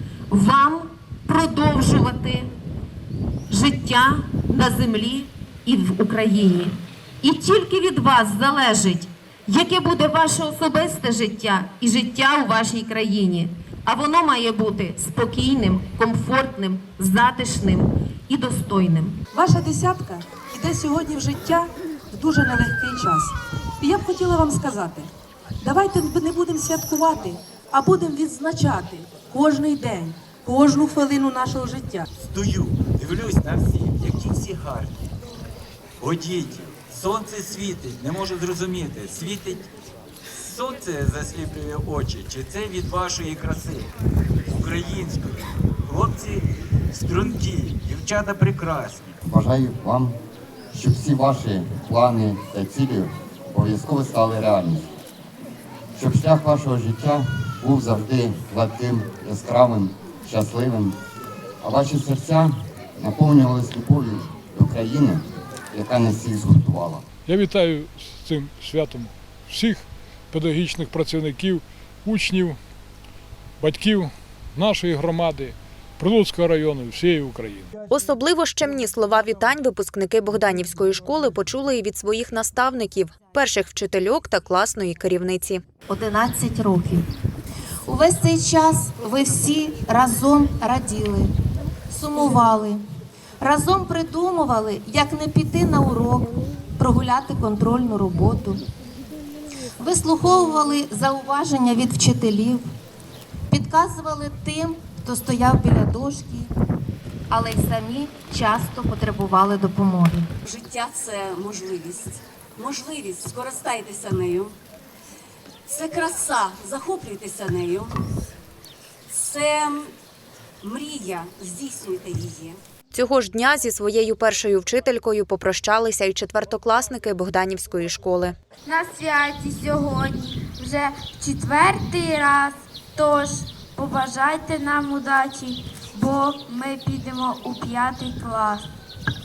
вам продовжувати життя на землі і в Україні. І тільки від вас залежить, яке буде ваше особисте життя і життя у вашій країні. А воно має бути спокійним, комфортним, затишним і достойним. Ваша десятка йде сьогодні в життя в дуже нелегкий час. І я б хотіла вам сказати: давайте не будемо святкувати, а будемо відзначати кожний день, кожну хвилину нашого життя. Стою, дивлюсь на всіх, які всі гарні. Одіті, сонце світить, не можу зрозуміти, світить сонце засліплює очі, чи це від вашої краси української. Хлопці стрункі, дівчата прекрасні. Бажаю вам, щоб всі ваші плани та цілі обов'язково стали реальністю. Щоб шлях вашого життя був завжди гладким, яскравим, щасливим, а ваші серця наповнювалися любов'ю до країни, яка нас всіх згуртувала. Я вітаю з цим святом всіх педагогічних працівників, учнів, батьків нашої громади, Прилуцького району всієї України. Особливо щемні слова вітань випускники Богданівської школи почули і від своїх наставників, перших вчительок та класної керівниці. 11 років. Увесь цей час ви всі разом раділи, сумували, разом придумували, як не піти на урок, прогуляти контрольну роботу. Вислуховували зауваження від вчителів, підказували тим, хто стояв біля дошки, але й самі часто потребували допомоги. Життя це можливість. Можливість, скористайтеся нею. Це краса, захоплюйтеся нею. Це мрія, здійснюйте її. Цього ж дня зі своєю першою вчителькою попрощалися й четвертокласники Богданівської школи. на святі сьогодні вже четвертий раз. Тож побажайте нам удачі, бо ми підемо у п'ятий клас.